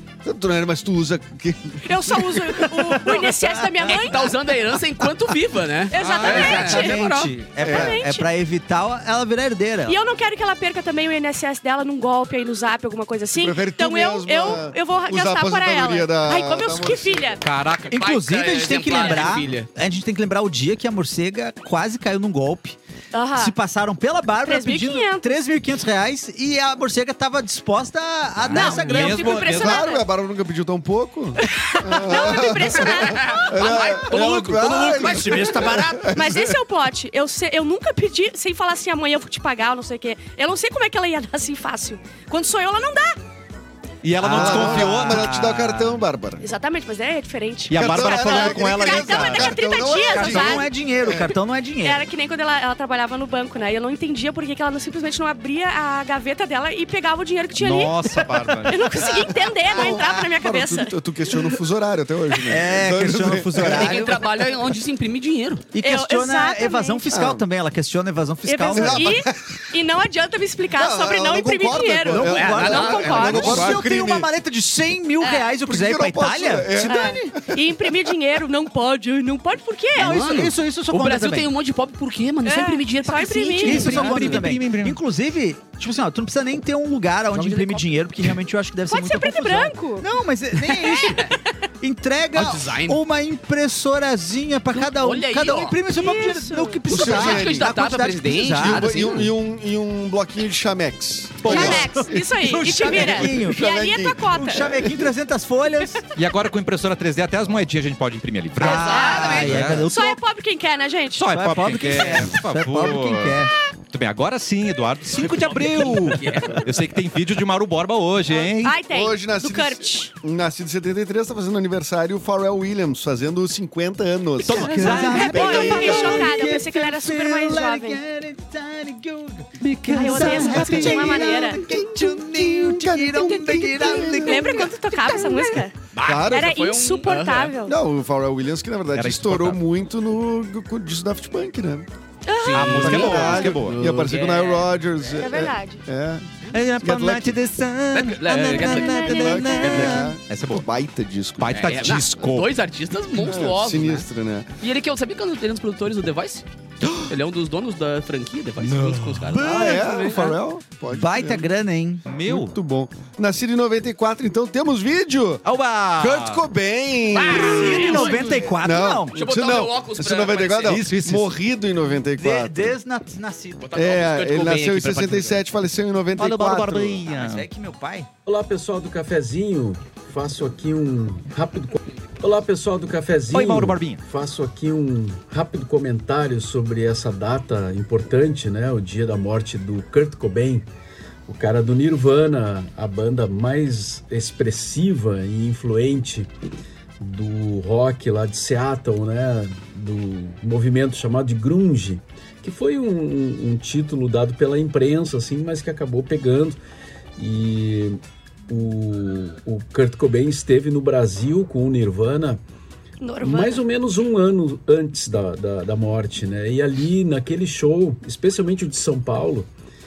Tu não é, mas tu usa. que- Eu só uso o, o INSS da minha É que mãe. tá usando a herança enquanto viva, né? Ah, Exatamente. Exatamente. É pra, Exatamente. é pra evitar ela virar herdeira. E eu não quero que ela perca também o INSS dela num golpe aí no zap, alguma coisa assim. Prefere tu então eu, mesma eu, eu vou usar a gastar para aposentadoria ela. da- Ai, como eu da que mocinha. filha. Caraca. Inclusive, Baita a gente tem que exemplar, lembrar. filha. A gente tem que lembrar o dia que a morcega quase caiu num golpe. Aham. Se passaram pela Bárbara pedindo 3.500. 3.500 reais e a morcega tava disposta a a dar Não, é. essa eu grana. fico impressionada. Claro, a Bárbara nunca pediu tão pouco. é- Não, eu tô impressionada. Tô no lucro, tô no lucro. Mas esse mês tá barato. Mas esse é o pote. Eu, se- eu nunca pedi sem falar assim, amanhã eu vou te pagar, ou não sei o quê. Eu não sei como é que ela ia dar assim fácil. Quando sou eu, ela não dá. E ela não Ah, desconfiou. Mas ela te dá o cartão, Bárbara. Exatamente, mas é diferente. E a Cartão Bárbara é- falou é- com ela ali. Cartão é daqui a 30 Cartão não é- dias, cartão azar. Cartão não é dinheiro, cartão não é dinheiro. Era que nem quando ela, ela trabalhava no banco, né? E eu não entendia por que, que ela não- simplesmente não abria a gaveta dela e pegava o dinheiro que tinha ali. Nossa, Bárbara. Eu não conseguia entender, não entrava na minha Então, Bárbara, cabeça. Tu, tu questiona o fuso horário até hoje, né? É, Então, questiona o fuso Tem quem horário. trabalha onde se imprime dinheiro. E questiona exatamente. evasão fiscal também. Ela questiona né? evasão Eu fiscal. penso, né? e, e não adianta me explicar Não, sobre ela não, não imprimir concorda dinheiro. com- Não, é, concordo. É. não concordo. concordo. Se eu tenho crime. uma maleta de 100 mil reais e eu Por que quiser ir eu pra não posso? Itália, É. se dane. E imprimir dinheiro não pode, não pode por quê? Não, isso, Mano, isso, isso É, eu sou o contra Brasil também. tem um monte de pobre, por quê, mano? É, só imprimir dinheiro pra só imprimir. cacete. Isso eu sou Imprime, contra imprime, também. imprime. Inclusive, tipo assim, ó, tu não precisa nem ter um lugar onde Joga imprimir de dinheiro, porque realmente eu acho que deve Pode ser ser muita preto e confusão. branco. Não, mas é- nem é isso. Entrega Olha o design. uma impressorazinha pra cada um. Olha aí, cada um ó. imprime seu próprio Isso. dinheiro. O que seu precisar. dinheiro. A Candidatar pra quantidade que presidente, precisar. nada. E um, e um- e um bloquinho de chamex. Chamex, isso aí, Um e te vira. chamequinho. E ali é tua cota. Um chamequinho, 300 folhas. E agora com impressora 3D, até as moedinhas a gente pode imprimir ali. Exatamente. Ai, ai, cadê o Só é topo? pobre quem quer, né, gente? Só é Só pobre, quem quer, por Só é favor. pobre quem quer. Muito bem, agora sim, Eduardo. 5 de abril. Eu sei que tem vídeo de Mauro Borba hoje, hein? Ai, tem. Hoje, Do nascido, Kurt. nascido em 73, tá fazendo aniversário o Pharrell Williams, fazendo 50 anos. Toma. Tá É bom, eu fiquei chocada. Eu pensei que ele era super mais jovem. Ai, eu odeio essa música de uma maneira. Lembra quando tocava essa música? Claro, Era já foi- um- insuportável. Não, o Pharrell Williams, que na verdade Era estourou insuportável. muito no com o disco Daft Punk, né? A música é boa, a música é boa. E apareceu com o Nile Rodgers. É verdade. É. né? Essa é boa. Baita disco. Baita É, não, disco. Dois artistas É, monstruosos. né? Sinistro, né? E ele que eu sabia que é um dos produtores do Device? Ele é um dos donos da franquia Device, junto com os caras. Ah, também, é? né? O Pharrell? Pode Baita crer. grana, hein? Meu. Muito bom. Nascido em 94, então temos vídeo. Oba! Kurt Cobain. Em 94, Ah, não. Deixa eu botar isso meu não. óculos Isso é pra em 94, não. aparecer. Isso, isso, isso. Morrido em 94. Desnascido. Botar meu É, óculos Kurt ele Cobain nasceu em aqui pra participar. 67, faleceu em 94. Mas é que meu pai. Olá pessoal do cafezinho, faço aqui um rápido co- Olá pessoal do cafezinho. Oi, Mauro Barbinha. Faço aqui um rápido comentário sobre essa data importante, né, o dia da morte do Kurt Cobain, o cara do Nirvana, a banda mais expressiva e influente do rock lá de Seattle, né? Do movimento chamado de grunge, que foi um, um- um título dado pela imprensa, assim, mas que acabou pegando. E o, o Kurt Cobain esteve no Brasil com o Nirvana Normal. mais ou menos um ano antes da, da, da morte, né? E ali naquele show, especialmente o de São Paulo,